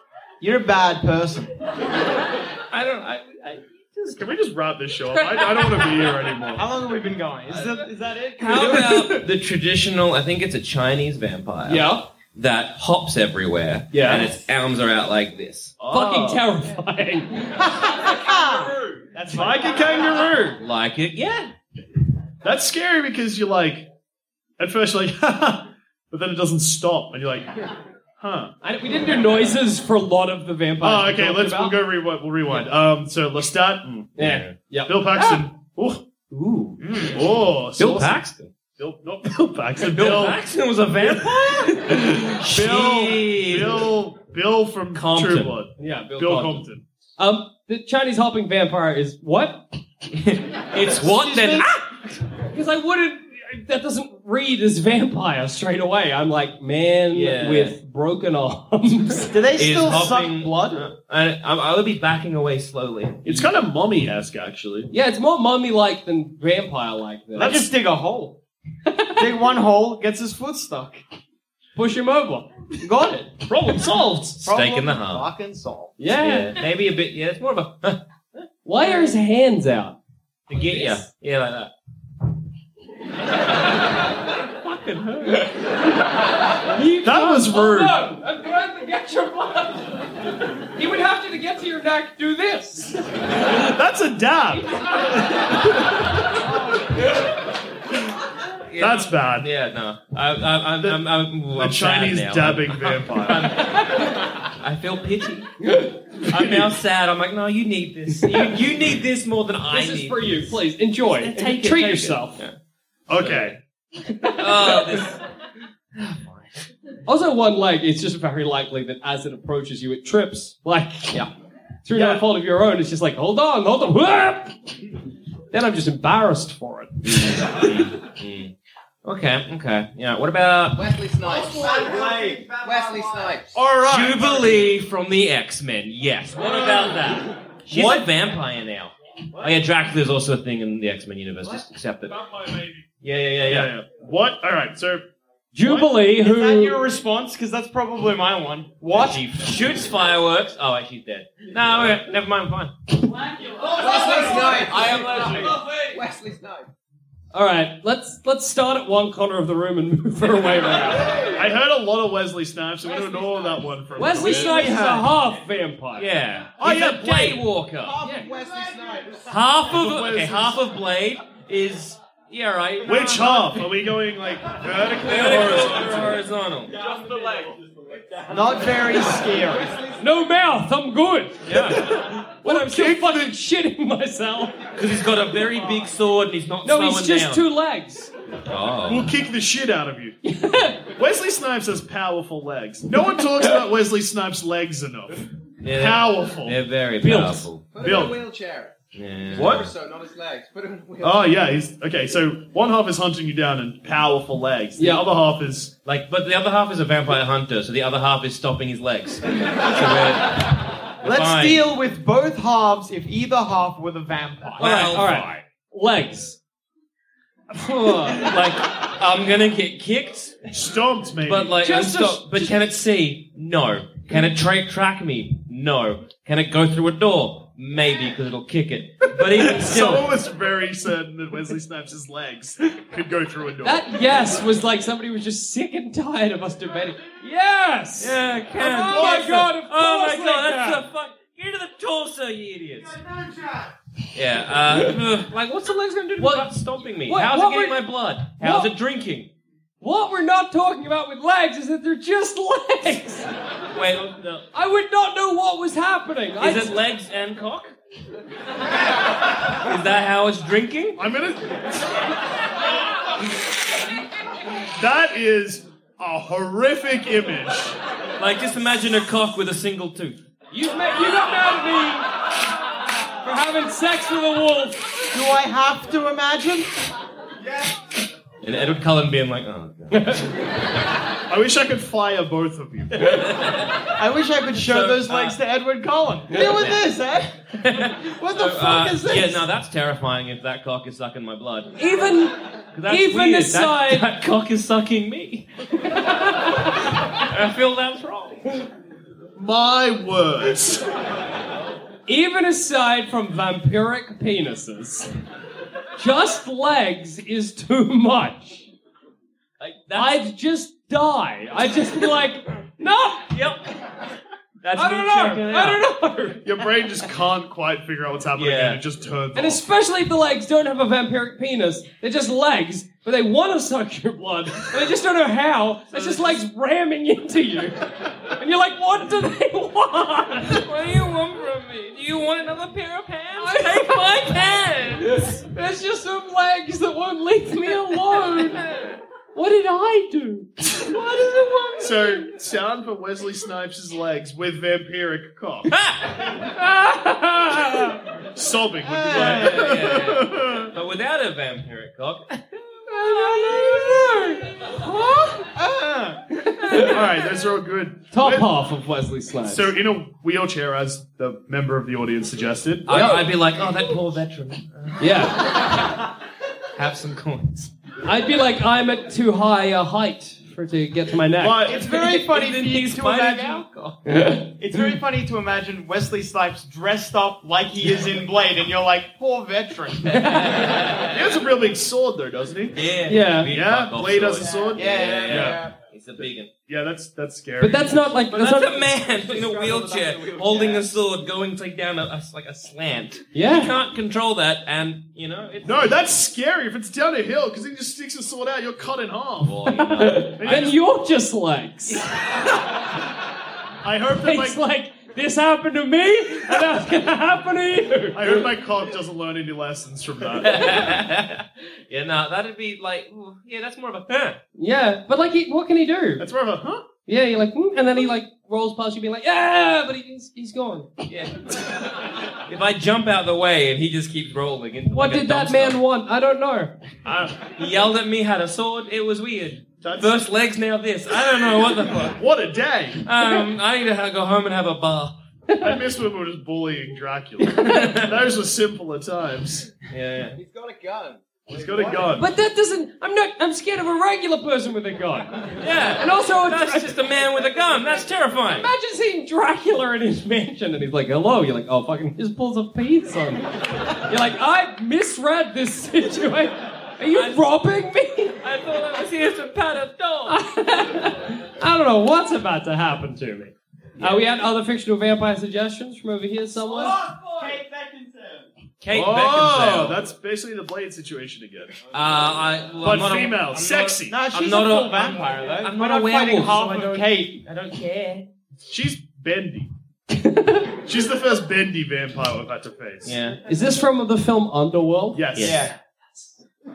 You're a bad person. I don't. I, I just. Can we just wrap this show up? I, I don't want to be here anymore. How long have we been going? Is that, is that it? How about the traditional? I think it's a Chinese vampire. Yeah. That hops everywhere. Yeah. And its arms are out like this, Fucking terrifying. That's Like a kangaroo. like it. Yeah. That's scary because you're like, at first you're like, but then it doesn't stop, and you're like, huh. I, we didn't do noises for a lot of the vampires. Oh, we okay. talked Let's we'll about. go rewind. We'll rewind. Um, so Lestat, Yeah. Yeah. Bill Paxton. Oh, Ooh. oh, Bill saucy. Paxton. Bill, not Bill Paxton. Bill, Bill, Paxton was a vampire. Bill, Shit. Bill, Bill from Compton. True Blood. Yeah. Bill, Bill Compton. Compton. Um, the Chinese hopping vampire is what? It's what then? Ah! Because I wouldn't. That doesn't read as vampire straight away. I'm like man Yeah. with broken arms. Do they Is still hopping- suck blood? Uh, and I, I would be backing away slowly. It's kind of mummy esque, actually. yeah, it's more mummy-like than vampire-like. Though. I just dig a hole. dig one hole, gets his foot stuck. push him over. Got it. Problem solved. Stake in the Problem heart. Fucking solved. Yeah. maybe a bit. Yeah, it's more of a huh, Why are his hands out? to get you. Yeah, like that. You That was rude. Oh, no. I'm trying to get your blood. he would have to, to get to your neck. Do this. That's a dab. That's bad. Yeah, no. I, I, I'm, I'm, I'm, I'm A Chinese sad now. dabbing vampire. I feel pity. I'm now sad. I'm like, no, you need this. You, you need this more than I This is need. for you. Please enjoy. Yeah, take it, Treat take it. yourself. okay. Oh, this. Also, one leg. It's just very likely that as it approaches you, it trips. Like yeah, through no Yeah. fault of your own. It's just like hold on, hold on. Whoop! Then I'm just embarrassed for it. Okay, okay. Yeah. What about Wesley Snipes. Wesley Snipes. Oh, All right. Jubilee from the X Men? Yes. What about that? She's what? a vampire now. Oh yeah, Dracula's also a thing in the X Men universe. Just accept it. Yeah, yeah, yeah, Yeah, yeah. yeah. What? All right. So Jubilee, Is who that your response? Because that's probably my one. What? She shoots fireworks. Oh, wait, she's dead. No, okay, never mind. I'm fine. Wesley Snipes. I am allergic. Wesley Snipes. All right, let's let's start at one corner of the room and move her away. Right I heard a lot of Wesley Snipes. I'm going to ignore that one for a now. Wesley minute. Snipes is a half vampire. Yeah. Oh, He's yeah, a Blade. daywalker. Wesley Snipes. Half of Blade okay, is- half of Blade is yeah, right. Which half? Are we going like vertically Vertical or or horizontally? horizontal? Not very scary. No mouth. I'm good. Yeah. But I'm still fucking shitting myself. Because he's got a very big sword and he's not No, slowing he's just down. two legs. Oh. We'll kick the shit out of you. Wesley Snipes has powerful legs. No one talks about Weslly Snipes' legs enough. Yeah, they're- Powerful. They're very Built. powerful. Put him Bill. in a wheelchair. Yeah. So not his legs. Put him in a wheelchair. Oh yeah, he's okay. So one half is hunting you down and powerful legs. The Yeah. other half is Like, but the other half is a vampire hunter, so the other half is stopping his legs. So we're- Let's Fine. deal with both halves if either half were the vampire. All right, Well, all right. Legs. like I'm gonna get kicked, stomped, maybe. But like, Just I'm a- stomped. but can it see? No. Can it tra- track me? No. Can it go through a door? Maybe because Oh it'll kick it. But even still, Someone was very certain that Wesley Snipes' legs could go through a door. That yes was like somebody was just sick and tired of us debating. Yes. Yeah, can. Oh my god. Of Oh my course god, they that's can. a fuck. Get to the torso, you idiots. Yeah. Uh, like, what's the legs gonna do to What- me? without stomping me? what- How's what it getting were- my blood? How's what- it drinking? What we're not talking about with legs is that they're just legs. Wait, no. I would not know what was happening. I Is it legs and cock? Is that how it's drinking? I'm gonna. That is a horrific image. Like, just imagine a cock with a single tooth. You've met, you got mad at me for having sex with a wolf. Do I have to imagine? And Edward Cullen being like, oh, God. I wish I could fire both of you. I wish I could show So, those legs uh, to Edward Cullen. Deal with this, eh? What the fuck is this? uh, yeah, no, that's terrifying if that cock is sucking my blood. Even 'Cause That's even weird. That- aside, that, cock is sucking me. I feel that's wrong. My words. even aside from vampiric penises, just legs is too much. Like, that's, I'd just die. I'd just be like, no. yep. That's I me don't checking it know. out. I don't know. Your brain just can't quite figure out what's happening, Yeah. and it just turns. And off. especially if the legs don't have a vampiric penis, they're just legs, but they want to suck your blood, but they just don't know how. It's just legs ramming into you, and you're like, "What do they want? What do you want from me? Do you want another pair of pants? Take my pants! There's just some legs that won't leave me alone. What did I do? Why does it want me?" So, sound for Wesley Snipes' legs with vampiric cock. Sobbing would be Ah, like. But without a vampiric cock, Ah. Alright, those are all good. Top Wait, half of Wesley Snipes. So, in a wheelchair, as the member of the audience suggested, I'd, I'd be like, oh, that poor veteran. yeah, Have some coins. I'd be like, I'm at too high a height for to get to my neck. but It's very funny for Isn't you he to spider imagine. cock? It's very funny to imagine Wesley Snipes dressed up like he is in Blade, and you're like, poor veteran. Yeah, he has a real big sword, though, doesn't he? Yeah. Yeah. Big Yeah, cock off Blade has sword. a sword. yeah, yeah. He's a big one. Yeah, that's that's scary. But that's not like That's, not, a man in a wheelchair holding a sword going to down a, a s- like a slant. Yeah. You can't control that, and, you know, it's. no, that's scary. If it's down a hill, because he just sticks a sword out, you're cut in half. Boy, you know. Then you're just legs. I hope that It's my like this happened to me, and that's gonna happen to you. I hope my cock doesn't learn any lessons from that. yeah, no, that'd be like, ooh, yeah, that's more of a. Huh. Yeah, but like, he, what can he do? That's more of a huh? Yeah, you're like, "Hmm," and then he like rolls past you, being like, yeah, but he, he's he's gone. If I jump out the way and he just keeps rolling into What like a did that dumpster. man want? I don't know. Ah, He yelled at me, had a sword. It was weird. That's- First legs, now this. I don't know what the fuck. what a day! Um, I need to ha- go home and have a bar. I miss when we were just bullying Dracula. Those were simpler times. Yeah, He's got a gun. He's got a gun. But that doesn't. I'm not. I'm scared of a regular person with a gun. yeah. yeah. And also, it's, that's just a man with a gun. That's terrifying. imagine seeing Dracula in his mansion, and he's like, "Hello." You're like, "Oh, fucking!" Just pulls a pizza. on you. You're like, "I misread this situation. Are you robbing me?" I thought I was here to pat a dog. I don't know what's about to happen to me. Uh, we had other fictional vampire suggestions from over here somewhere. Kate Oh, Beckinsale. that's basically the blade situation again. uh, I, well, I'm But not a- female, I'm sexy. Nah, she's I'm not a a- full I'm- vampire, though. I'm We're not a fighting werewolf, so half I of don't- Kate. Not, I don't care. She's bendy. She's the first bendy vampire we've had to face. Yeah. Is this from the film Underworld? Yes. Yeah.